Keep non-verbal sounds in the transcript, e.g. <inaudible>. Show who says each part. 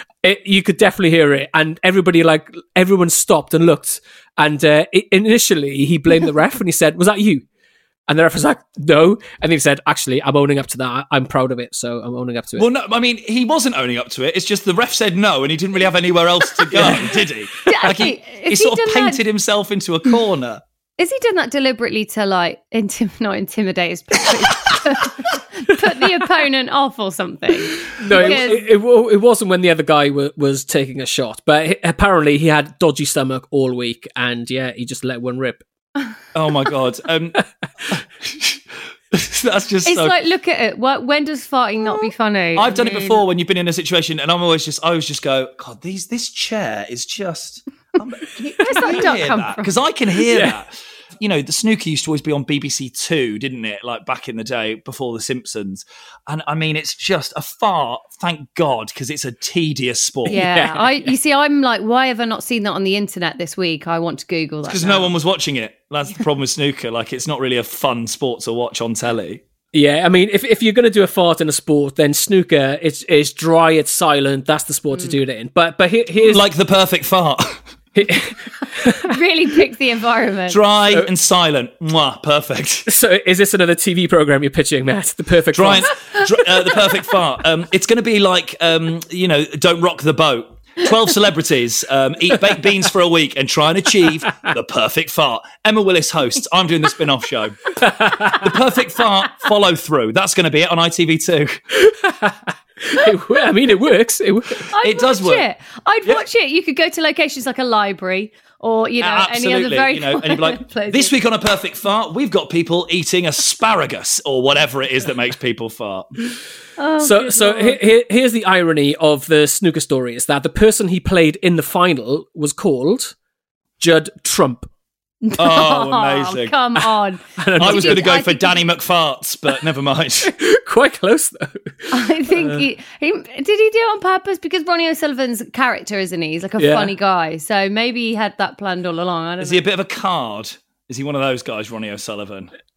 Speaker 1: it, you could definitely hear it and everybody like everyone stopped and looked and uh, i initially he blamed the ref and he said was that you and the ref was like no and he said actually i'm owning up to that i'm proud of it so i'm owning up to it
Speaker 2: Well, no, I mean, he wasn't owning up to it. It's just the ref said no, and he didn't really have anywhere else to go,
Speaker 3: <laughs>
Speaker 2: did he? Like he,
Speaker 3: If
Speaker 2: he
Speaker 3: he'd
Speaker 2: sort of
Speaker 3: done that-
Speaker 2: painted himself into a corner.
Speaker 3: Is he done that deliberately to like intim- <laughs> not intimidate, his- put, put the opponent off or something?
Speaker 1: no it,
Speaker 3: because-
Speaker 1: it, it, wa- it wasn't when the other guy wa was taking a shot but he- apparently he had dodgy stomach all week and yeah he just let one rip
Speaker 2: Oh my god.
Speaker 3: <laughs>
Speaker 2: Um, <laughs> that's just
Speaker 3: It's
Speaker 2: so
Speaker 3: like look at it. What, when does farting not be funny?
Speaker 2: I've done
Speaker 3: I
Speaker 2: it
Speaker 3: mean,
Speaker 2: before when you've been in a situation, and I'm always just, I always just go, God, these, this chair is just.
Speaker 3: <laughs>
Speaker 2: I'm- Can you, can
Speaker 3: Where's that
Speaker 2: you
Speaker 3: duck
Speaker 2: hear
Speaker 3: come
Speaker 2: that?
Speaker 3: from?
Speaker 2: Because I can hear that. You know, the snooker used to always be on BBC Two, didn't it? Like back in the day before The Simpsons. And I mean, it's just a fart, thank God, because it's a tedious sport. <laughs>
Speaker 3: Yeah, I you see, I'm like, why have I not seen that on the internet this week? I want to Google that.
Speaker 2: Because
Speaker 3: now.
Speaker 2: no one was watching it. That's the problem with snooker. Like, it's not really a fun sport to watch on telly.
Speaker 1: yeah, I mean, if, if you're going to do a fart in a sport, then snooker, it's it's dry, it's silent. That's the sport to do it in. But but here, here's
Speaker 2: Like the perfect fart. <laughs>
Speaker 3: <laughs> really picked the environment.
Speaker 2: Dry and silent. Mwah, perfect.
Speaker 1: <laughs>
Speaker 2: <laughs>
Speaker 1: So is this another TV program you're pitching, Matt? The perfect
Speaker 2: Brian, <laughs>
Speaker 1: Fart?
Speaker 2: dr- uh, the perfect fart. Um, it's going to be like, um, you know, don't rock the boat. 12 celebrities um, eat baked beans for a week and try and achieve the perfect fart. Emma Willis hosts. I'm doing the spin off show. The perfect fart follow through. That's going to be it on ITV2.
Speaker 1: <laughs> It w- I mean, it works. It works.
Speaker 3: I'd
Speaker 2: It does
Speaker 3: watch
Speaker 2: work.
Speaker 3: It. I'd watch it. You could go to locations like a library or you know
Speaker 2: Absolutely.
Speaker 3: any other very
Speaker 2: you know, and you'd be
Speaker 3: quiet <laughs>
Speaker 2: like,
Speaker 3: places.
Speaker 2: this week on A Perfect Fart, we've got people eating asparagus or whatever it is that makes
Speaker 3: <laughs>
Speaker 2: people fart.
Speaker 1: so so he, he, here's the irony of the snooker story is that the person he played in the final was called Judd Trump. <laughs>
Speaker 2: Oh,
Speaker 3: Oh,
Speaker 2: amazing.
Speaker 3: come
Speaker 2: <laughs>
Speaker 3: on.
Speaker 2: I was going to
Speaker 3: think-
Speaker 2: go
Speaker 3: I
Speaker 2: for
Speaker 3: think-
Speaker 2: Danny McFarts, but never mind.
Speaker 3: <laughs>
Speaker 1: Quite close though.
Speaker 3: I think
Speaker 2: uh,
Speaker 3: he, he did he do it on purpose because Ronnie O'Sullivan's character, isn't he? He's like a
Speaker 1: Yeah.
Speaker 3: funny guy, so maybe he had that planned all along. I don't
Speaker 2: Is
Speaker 3: know.
Speaker 2: he a bit of a card? Is he one of those guys, Ronnie O'Sullivan?